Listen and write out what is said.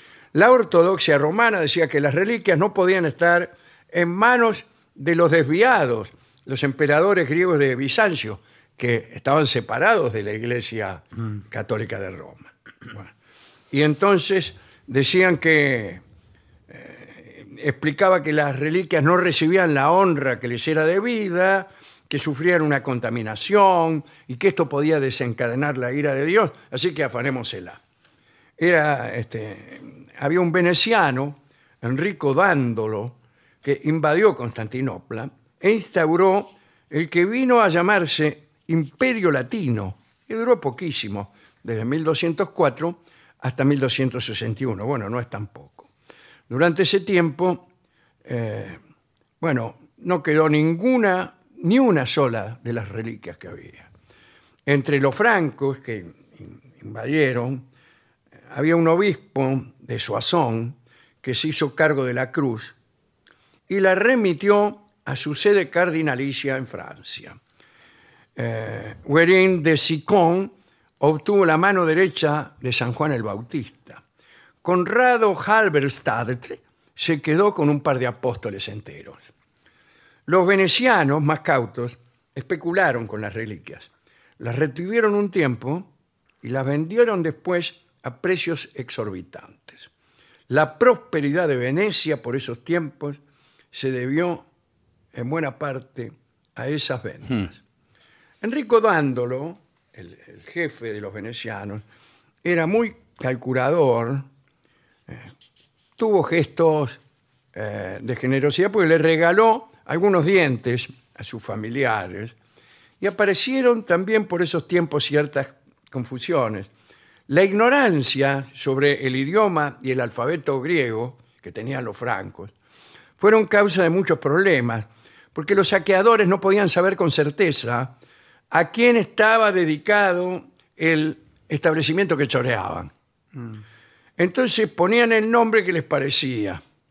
La ortodoxia romana decía que las reliquias no podían estar en manos de los desviados, los emperadores griegos de Bizancio, que estaban separados de la iglesia católica de Roma. Bueno, y entonces decían que explicaba que las reliquias no recibían la honra que les era debida, que sufrían una contaminación y que esto podía desencadenar la ira de Dios, así que afanémosela. Era, este, había un veneciano, Enrico Dándolo, que invadió Constantinopla e instauró el que vino a llamarse Imperio Latino, que duró poquísimo, desde 1204 hasta 1261. Bueno, no es tan poco. Durante ese tiempo, eh, bueno, no quedó ninguna, ni una sola de las reliquias que había. Entre los francos que in- invadieron, eh, había un obispo de Soissons que se hizo cargo de la cruz y la remitió a su sede cardinalicia en Francia. Eh, Guérin de Sicón obtuvo la mano derecha de San Juan el Bautista. Conrado Halberstadt se quedó con un par de apóstoles enteros. Los venecianos, más cautos, especularon con las reliquias. Las retuvieron un tiempo y las vendieron después a precios exorbitantes. La prosperidad de Venecia por esos tiempos se debió en buena parte a esas ventas. Enrico Dándolo, el, el jefe de los venecianos, era muy calculador, eh, tuvo gestos eh, de generosidad porque le regaló algunos dientes a sus familiares y aparecieron también por esos tiempos ciertas confusiones. La ignorancia sobre el idioma y el alfabeto griego que tenían los francos fueron causa de muchos problemas, porque los saqueadores no podían saber con certeza a quién estaba dedicado el establecimiento que choreaban. Entonces ponían el nombre que les parecía.